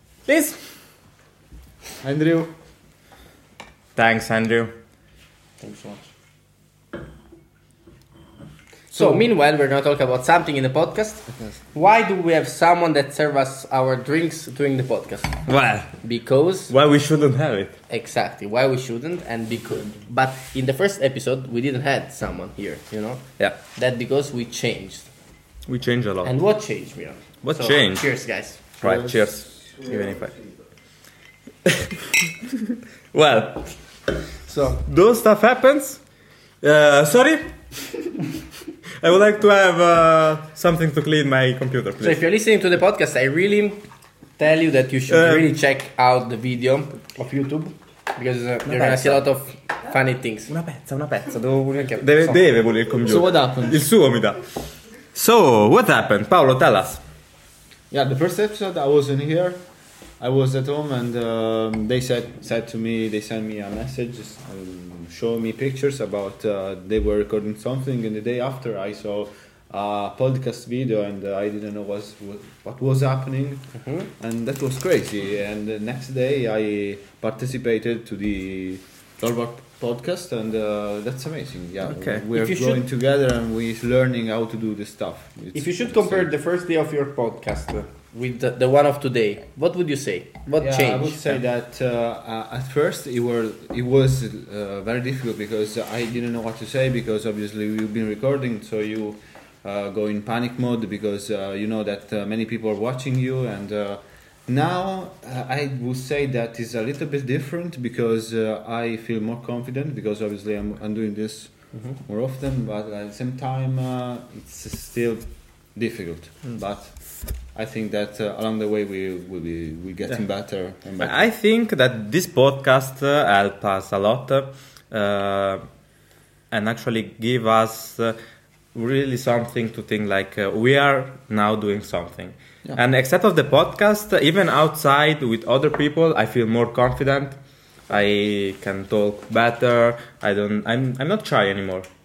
please. Andrew. Thanks, Andrew. Thank you so much. So, meanwhile, we're going to talk about something in the podcast. Why do we have someone that serves us our drinks during the podcast? Well, Because why we shouldn't have it. exactly why we shouldn't, and because but in the first episode we didn't have someone here. You know Yeah, that because we changed. we changed a lot. And what changed, Miran? What So, changed? Cheers, guys. Right, cheers. Even if I. well, So, those stuff happens. Uh, sorry. I would like to have uh, something to clean my computer, So if you're listening to the podcast, I really tell you that you should Uh, really check out the video of YouTube because uh, you're gonna see a lot of funny things. Una pezza, una pezza. Devo pulire Ok, deve, so- deve pulire il computer. So what happened? Il suo mi dà. So, what happened? Paolo, tell us. yeah, the first episode I was in here. I was at home and um, they said said to me, they sent me a message, um, show me pictures about uh, they were recording something, and the day after I saw a podcast video and uh, I didn't know was what was happening, and that was crazy. And the next day I participated to the Lorbar podcast, and uh, that's amazing. Yeah, Okay. we're going should- together and we're learning how to do this stuff. It's- If you should compare the first day of your podcast with the, the one of today, what would you say? What yeah, changed? I would say that uh, uh, at first it were it was uh, very difficult because I didn't know what to say because obviously we've been recording, so you uh, go in panic mode because uh, you know that uh, many people are watching you, and uh, now uh, I would say that is a little bit different because uh, I feel more confident because obviously I'm, I'm doing this more often, but at the same time uh, it's still difficult, but. I think that uh, along the way we will be we getting better and better. I think that this podcast uh, help us a lot uh, and actually give us uh, really something to think like uh, we are now doing something. Yeah. And except of the podcast, uh, even outside with other people, I feel more confident. I can talk better. I don't. I'm. I'm not shy anymore.